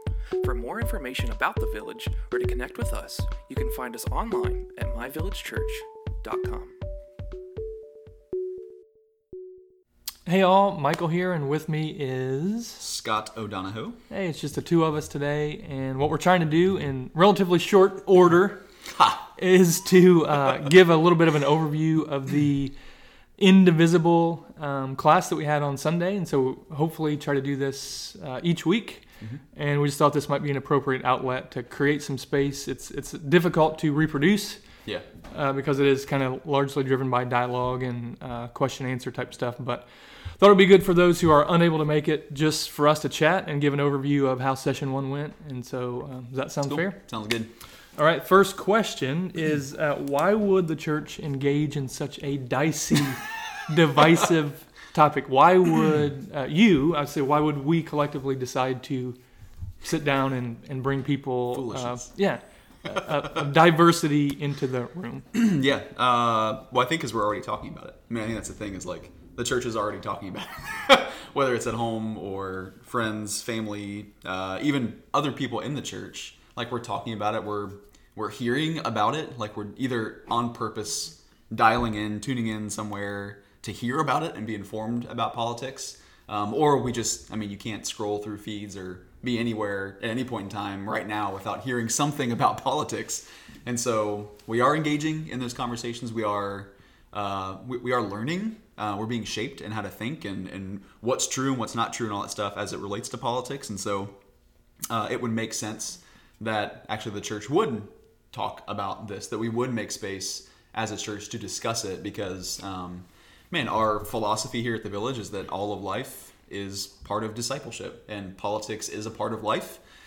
For more information about the village or to connect with us, you can find us online at myvillagechurch.com. Hey all, Michael here, and with me is. Scott O'Donohue. Hey, it's just the two of us today, and what we're trying to do in relatively short order Ha! Is to uh, give a little bit of an overview of the indivisible um, class that we had on Sunday, and so hopefully try to do this uh, each week. And we just thought this might be an appropriate outlet to create some space. It's it's difficult to reproduce Yeah. uh, because it is kind of largely driven by dialogue and uh, question answer type stuff. But thought it'd be good for those who are unable to make it, just for us to chat and give an overview of how session one went. And so, um, does that sound Cool. fair? Sounds good. All right. First question is uh, why would the church engage in such a dicey, divisive topic? Why would uh, you? I'd say why would we collectively decide to sit down and, and bring people? Uh, yeah. Uh, of diversity into the room. yeah. Uh, well, I think because we're already talking about it. I mean, I think that's the thing is like the church is already talking about it, whether it's at home or friends, family, uh, even other people in the church. Like we're talking about it. We're we're hearing about it. Like we're either on purpose dialing in, tuning in somewhere to hear about it and be informed about politics, um, or we just. I mean, you can't scroll through feeds or be anywhere at any point in time right now without hearing something about politics. And so we are engaging in those conversations. We are uh, we, we are learning. Uh, we're being shaped in how to think and, and what's true and what's not true and all that stuff as it relates to politics. And so uh, it would make sense that actually the church would talk about this, that we would make space as a church to discuss it because, um, man, our philosophy here at the village is that all of life is part of discipleship and politics is a part of life.